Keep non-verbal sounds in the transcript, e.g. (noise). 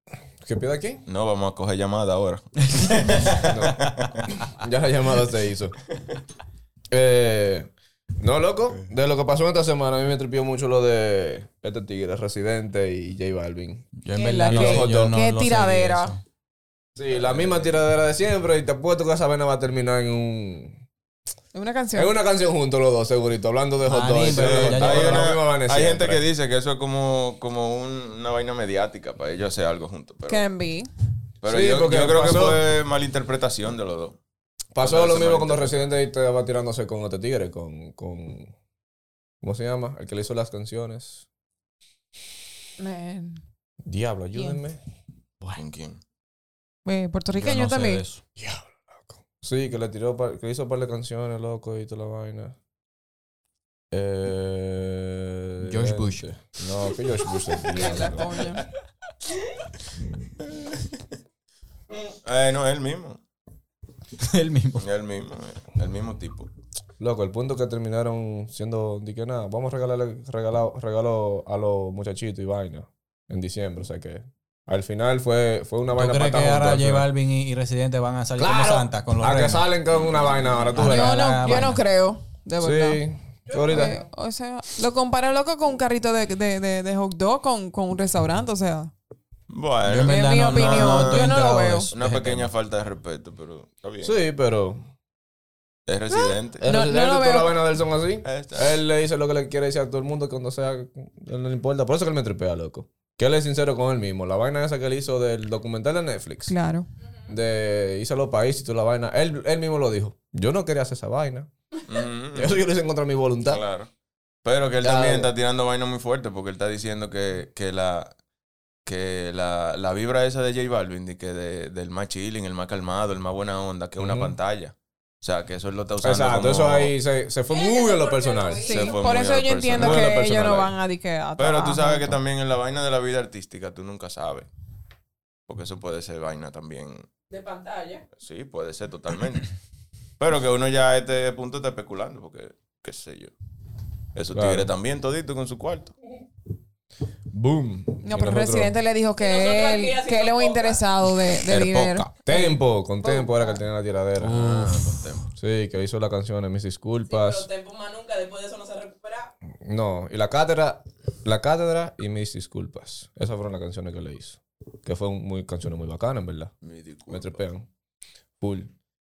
¿Que pida aquí? No, vamos a coger llamada ahora. No. ya la llamada se hizo. Eh, no, loco. De lo que pasó esta semana, a mí me tripió mucho lo de este tigre, Residente y J Balvin. Yo en Qué verdad la- no qué- sé, yo no qué lo seguí tiradera. eso. Sí, la misma tiradera de siempre y te apuesto que esa vaina va a terminar en un... Una En canción. una canción juntos los dos, segurito, hablando de hot dogs. Manín, pero eh, hot ya dogs, Hay, llegó la una- misma vaina hay siempre. gente que dice que eso es como, como un- una vaina mediática para ellos hacer algo juntos. Pero, Can be. pero Sí, yo, porque yo creo que pasó- fue malinterpretación de los dos. Pasó lo Parece mismo mal cuando Residente estaba tirándose con este tigre, con, con... ¿Cómo se llama? El que le hizo las canciones. Man. Diablo, ayúdenme. ¿Con quién? Eh, Yo puertorriqueño no sé de también. eso. Sí, que le tiró, par- que le hizo un par de canciones, loco, y toda la vaina. Eh, George eh, Bush. No, que George Bush es (laughs) diablo. Coño. Eh, no, es el mismo. (laughs) El mismo. Es el mismo. eh, El mismo tipo. Loco, el punto que terminaron siendo, di que nada, vamos a regalarle regalo, regalo a los muchachitos y vaina en diciembre, o sea que al final fue, fue una ¿Tú vaina crees que juntos, ahora al J final. Balvin y, y Residente van a salir como Claro, Santa con los A que renos? salen con una vaina ahora, tú Ah, verás. Yo no, yo vaina. no creo, de verdad. Sí, ahorita. Eh, o sea, lo compara loco con un carrito de, de, de, de hot dog con, con un restaurante, o sea. Yo en Bueno, verdad mi no- no- opinión, no estoy yo no lo enterado de veo. eso, una de ese pequeña falta de respeto, pero está bien. Sí, pero Es residente. El No, no, no lo toda veo. la vaina del son así. Ahí está. Él le dice lo que le quiere decir a todo el mundo cuando sea. Él no le importa. Por eso que él me tripea, loco. Que él es sincero con él mismo. La vaina esa que él hizo del documental de Netflix. Claro. De hice los países y toda la vaina. Él, él mismo lo dijo. Yo no quería hacer esa vaina. Mm, Eso yo lo hice en contra de mi voluntad. Claro. Pero que él Claro. también está tirando vaina muy fuerte porque él está diciendo que, que la que la, la vibra esa de J Balvin, de que de- del más chilling, el más calmado, el más buena onda, que es una Ujú. pantalla. O sea, que eso él lo está usando. Exacto. como- Eso ahí se, se fue Tiene que muy ser en lo porque lo personal. hizo. Sí, Ah, Se fue por muy eso al yo Muy entiendo personal. al que Eh, ellos personal no ahí. van a diquear. Pero tú sabes que también en la vaina de la vida artística tú nunca sabes. Porque eso puede ser vaina también. De pantalla. Sí, puede (coughs) ser totalmente. Pero que uno ya a este punto está especulando porque, qué sé yo. Esos Claro. tigres también todito con su cuarto. Boom. No, Y pero el nosotros, residente le dijo Y nosotros que aquí él, haciendo que él es un poca. interesado de, de El dinero. poca. Tempo, con Tempo era que él tenía la tiradera. Ah, contento. Sí, que hizo la canción de Mis Pero Disculpas. tiempo más nunca, después de eso no se recupera. No, y la cátedra, la cátedra y mis disculpas. Esas fueron las canciones que le hizo. Que fueron muy, canciones muy bacanas, en verdad. Mi Me disculpa. trepean. Full.